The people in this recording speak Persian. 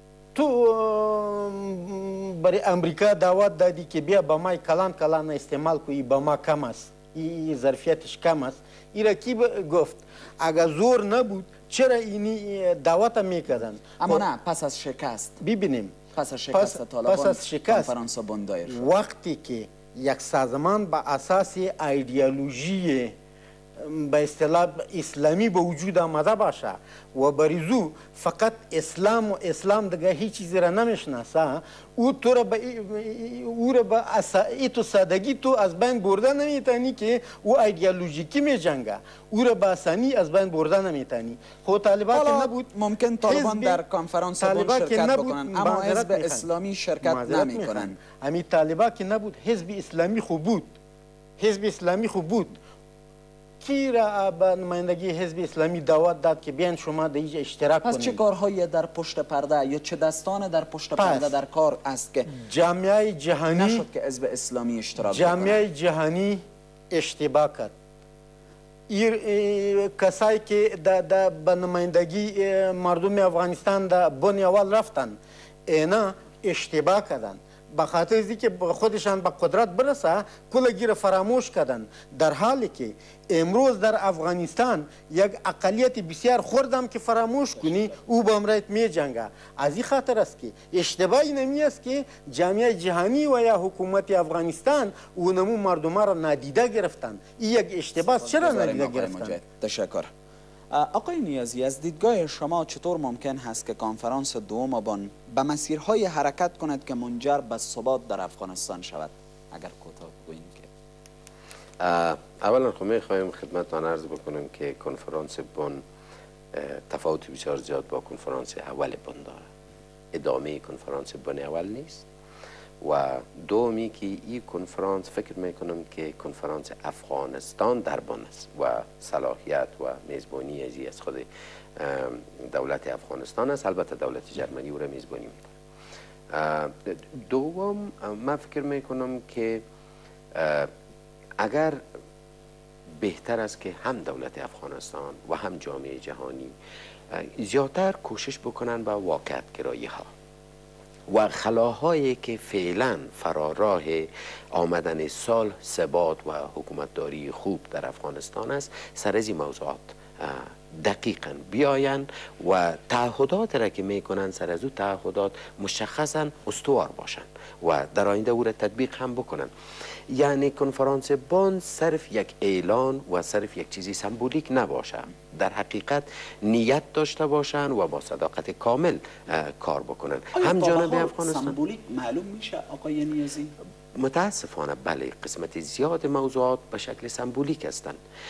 تو برای امریکا دعوت دادی که بیا با ما کلان کلان استعمال کنی با ما کم است. ظرفیتش کم است این را کی گفت اگر زور نبود چرا اینی دعوت می‌کردن اما نه پس از شکست ببینیم پس از شکست طالبان پس از شکست کنفرانس وقتی که یک سازمان به اساس ایدئولوژی به اصطلاح اسلامی به وجود آمده باشه. و بریزو فقط اسلام و اسلام دیگه هیچ چیزی را نمی‌شناسه. او تو را به او را به تو سادگی تو از بین برده نمی‌تونی که او ایدئولوژیکی می جنگه او را به آسانی از بین برده نمی‌تونی خو طالبان که نبود ممکن طالبان در کنفرانس بون شرکت بکنن اما حزب اسلامی شرکت نمی‌کنن همین طالبان که نبود حزب اسلامی خوب بود. حزب اسلامی خوب بود. کی را به نمایندگی حزب اسلامی دعوت داد که بیان شما در اینجا اشتراک کنید پس چه کارهایی در پشت پرده یا چه دستان در پشت پرده در کار است که جامعه جهانی نشد که حزب اسلامی اشتراک جامعه جهانی اشتباه کرد. ایر کسایی که در به نمایندگی مردم افغانستان در بنی اول رفتن اینا اشتباه کردند به خاطر از که خودشان به قدرت برسه کلگی را فراموش کردن. در حالی که امروز در افغانستان یک اقلیت بسیار خوردم که فراموش کنی او با امرایت می جنگه. از این خاطر است که اشتباهی نمی است که جامعه جهانی و یا حکومت افغانستان او نمو مردم را نادیده گرفتن. این یک اشتباه چرا نادیده گرفتن؟ تشکر آقای نیازی از دیدگاه شما چطور ممکن هست که کنفرانس دوم بان به مسیرهای حرکت کند که منجر به ثبات در افغانستان شود؟ اگر کوتاه بگوییم که. اولا خب می‌خوایم خدمتتان عرض بکنم که کنفرانس بن تفاوت بسیار زیاد با کنفرانس اول بن داره ادامه کنفرانس بن اول نیست. و دومی که این کنفرانس فکر می‌کنم که کنفرانس افغانستان در بن است و صلاحیت و میزبانی از خود دولت افغانستان است. البته دولت جرمنی او را میزبانی می‌کنه. دوم من فکر می‌کنم که اگر بهتر است که هم دولت افغانستان و هم جامعه جهانی زیادتر کوشش بکنن با واقعیت گرایی ها و خلاهایی که فعلا فراراه آمدن سال ثبات و حکومتداری خوب در افغانستان است. سر از موضوعات دقیقا بیاین و تعهدات را که می‌کنن سر از او تعهدات مشخصا استوار باشند و در آینده او را تطبیق هم بکنن. یعنی کنفرانس بان صرف یک اعلان و صرف یک چیزی سمبولیک نباشه. در حقیقت نیت داشته باشن و با صداقت کامل کار بکنن. هم جانب افغانستان؟ سمبولیک معلوم میشه آقای نیازی؟ متاسفانه بله قسمت زیاد موضوعات به شکل سمبولیک هستند.